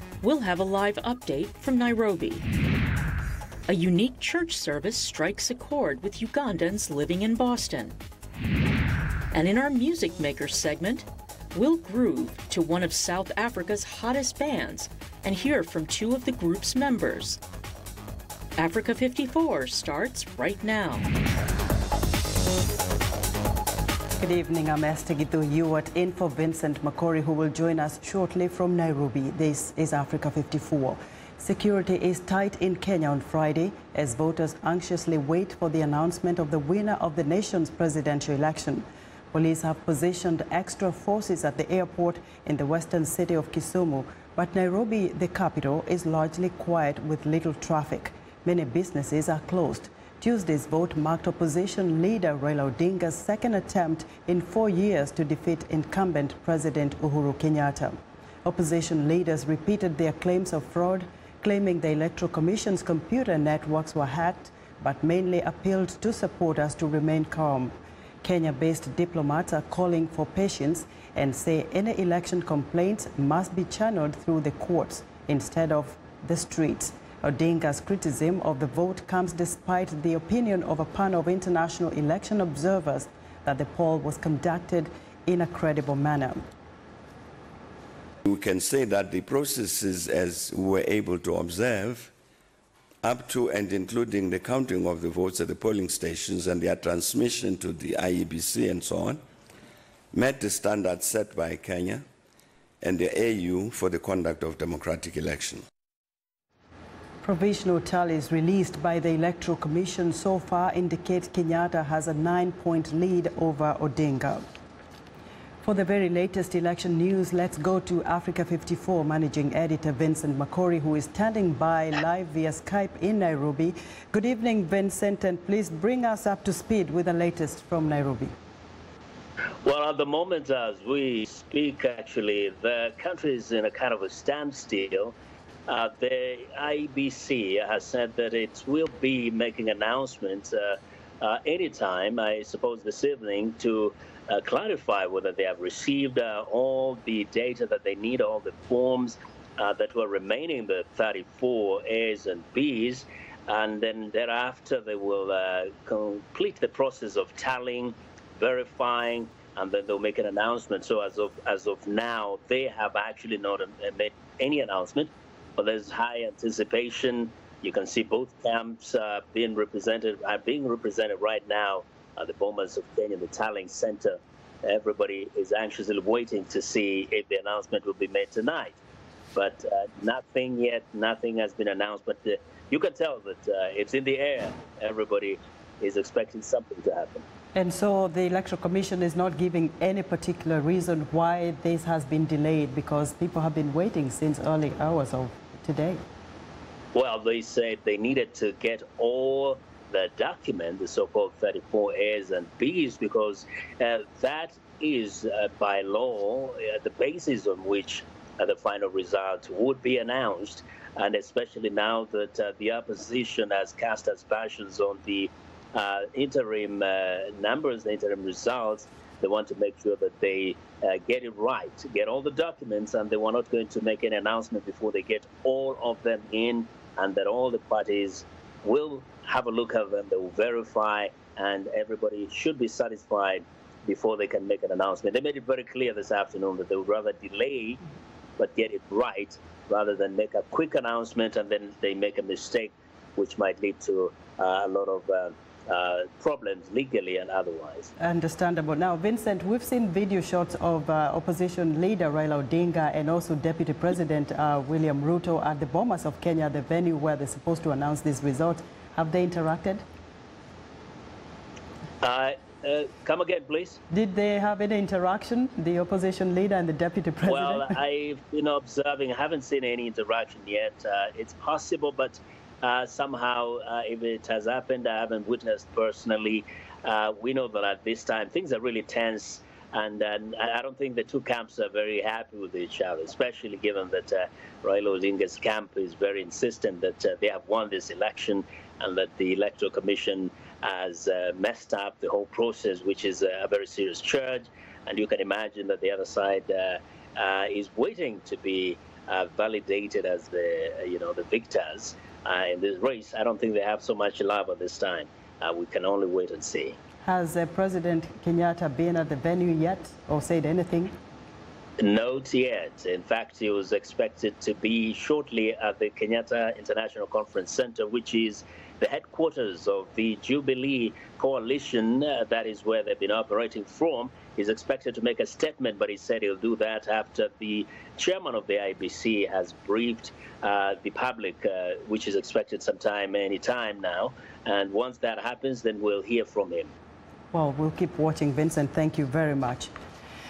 We'll have a live update from Nairobi. A unique church service strikes a chord with Ugandans living in Boston. And in our Music Maker segment, we'll groove to one of South Africa's hottest bands and hear from two of the group's members. Africa 54 starts right now. Good evening, I'm Esther Gitu. At in for Vincent Makori, who will join us shortly from Nairobi. This is Africa 54. Security is tight in Kenya on Friday as voters anxiously wait for the announcement of the winner of the nation's presidential election. Police have positioned extra forces at the airport in the western city of Kisumu, but Nairobi, the capital, is largely quiet with little traffic. Many businesses are closed. Tuesday's vote marked opposition leader Raila Odinga's second attempt in four years to defeat incumbent President Uhuru Kenyatta. Opposition leaders repeated their claims of fraud, claiming the Electoral Commission's computer networks were hacked, but mainly appealed to supporters to remain calm. Kenya-based diplomats are calling for patience and say any election complaints must be channeled through the courts instead of the streets. Odinga's criticism of the vote comes despite the opinion of a panel of international election observers that the poll was conducted in a credible manner. We can say that the processes, as we were able to observe, up to and including the counting of the votes at the polling stations and their transmission to the IEBC and so on, met the standards set by Kenya and the AU for the conduct of democratic elections. Provisional tallies released by the Electoral Commission so far indicate Kenyatta has a nine-point lead over Odinga. For the very latest election news, let's go to Africa 54 managing editor Vincent Makori, who is standing by live via Skype in Nairobi. Good evening, Vincent, and please bring us up to speed with the latest from Nairobi. Well, at the moment as we speak, actually, the country is in a kind of a standstill. Uh, the IEBC has said that it will be making announcements uh, uh, anytime, I suppose this evening, to uh, clarify whether they have received uh, all the data that they need, all the forms uh, that were remaining, the 34 A's and B's. And then thereafter, they will complete the process of tallying, verifying, and then they'll make an announcement. So as of as of now, they have actually not made any announcement but there's high anticipation. You can see both camps uh, being represented, are being represented right now at the Bomas of Kenya, the Tallying Center. Everybody is anxiously waiting to see if the announcement will be made tonight. But uh, nothing yet, nothing has been announced. But uh, you can tell that uh, it's in the air. Everybody is expecting something to happen. And so the Electoral Commission is not giving any particular reason why this has been delayed because people have been waiting since early hours of today? Well, they said they needed to get all the document, the so-called 34 A's and B's, because uh, that is uh, by law uh, the basis on which uh, the final result would be announced. And especially now that uh, the opposition has cast aspersions on the uh, interim numbers, the interim results, they want to make sure that they uh, get it right, get all the documents, and they were not going to make an announcement before they get all of them in, and that all the parties will have a look at them, they will verify, and everybody should be satisfied before they can make an announcement. They made it very clear this afternoon that they would rather delay but get it right rather than make a quick announcement and then they make a mistake, which might lead to uh, a lot of uh, uh, problems legally and otherwise. Understandable. Now, Vincent, we've seen video shots of uh, opposition leader Raila Odinga and also Deputy President uh, William Ruto at the Bomas of Kenya, the venue where they're supposed to announce this result. Have they interacted? Uh, uh, come again, please. Did they have any interaction, the opposition leader and the deputy president? Well, I've been observing. I haven't seen any interaction yet. Uh, it's possible, but uh, somehow, uh, if it has happened, I haven't witnessed personally. Uh, we know that at this time things are really tense, and, and, I don't think the two camps are very happy with each other, especially given that uh, Raila Odinga's camp is very insistent that uh, they have won this election and that the Electoral Commission has uh, messed up the whole process, which is a very serious charge. and you can imagine that the other side uh, is waiting to be validated as the you know the victors Uh, in this race. I don't think they have so much love at this time. Uh, we can only wait and see. Has uh, President Kenyatta been at the venue yet or said anything? Not yet. In fact, he was expected to be shortly at the Kenyatta International Conference Center, which is the headquarters of the Jubilee Coalition. Uh, that is where they've been operating from. He's expected to make a statement, but he said he'll do that after the chairman of the IEBC has briefed uh, the public, uh, which is expected sometime, any time now. And once that happens, then we'll hear from him. Well, we'll keep watching, Vincent. Thank you very much.